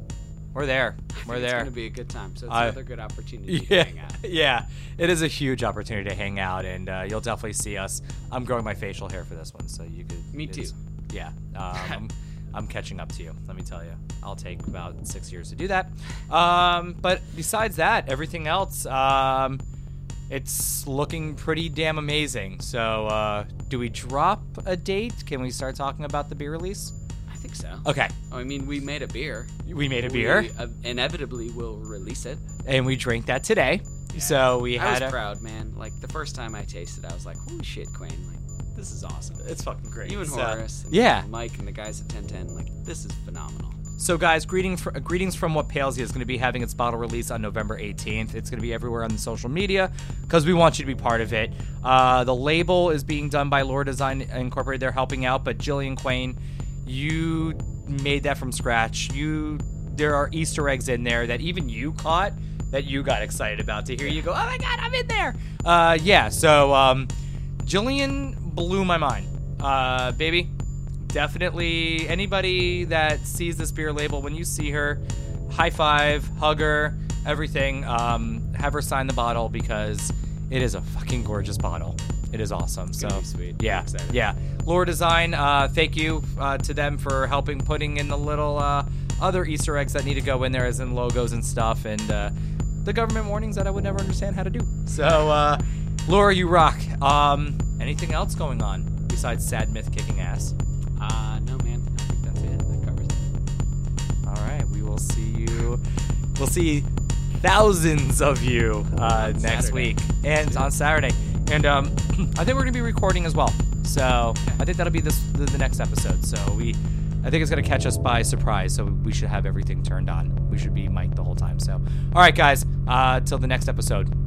We're there. We're It's there. going to be a good time. So it's I- another good opportunity yeah, to hang out. yeah. It is a huge opportunity to hang out, and uh, you'll definitely see us. I'm growing my facial hair for this one, so you could. Me it's- too. Yeah, um, I'm catching up to you. Let me tell you, I'll take about six years to do that. Um, but besides that, everything else, um, it's looking pretty damn amazing. So, uh, do we drop a date? Can we start talking about the beer release? I think so. Okay, I mean, we made a beer. we Uh, made a beer, We, uh, inevitably will release it. and we drank that today. So we I was had a. proud, man. Like the first time I tasted, it, I was like, "Holy shit, Quayne! Like this is awesome." It's fucking great. you and So- Horace, and yeah. Mike, and the guys at 1010. Like this is phenomenal. So, guys, greeting fr- uh, greetings from What Pales You is going to be having its bottle release on November 18th. It's going to be everywhere on the social media because we want you to be part of it. Uh, the label is being done by Lore Design Incorporated. They're helping out, but Jillian Quain, you made that from scratch. You there are Easter eggs in there that even you caught that you got excited about to hear. You go, oh my god, I'm in there. Uh, yeah. So, um, Jillian blew my mind, uh, baby definitely anybody that sees this beer label when you see her, high five, hug her, everything. Um, have her sign the bottle because it is a fucking gorgeous bottle. It is awesome. so be sweet. I'm Yeah, excited. yeah. Lore Design, uh, thank you uh, to them for helping putting in the little uh, other Easter eggs that need to go in there, as in logos and stuff, and uh, the government warnings that I would never understand how to do. So, uh, Laura, you rock. Um, anything else going on besides Sad Myth kicking ass? Uh, no, man. I think that's it. That covers it. All right, we will see you. We'll see thousands of you uh, On next Saturday. week and on Saturday. And um, I think we're gonna be recording as well. So I think that'll be this the, the next episode. So we, I think it's gonna catch us by surprise. So we should have everything turned on. We should be mic'd the whole time. So all right, guys. Uh, till the next episode.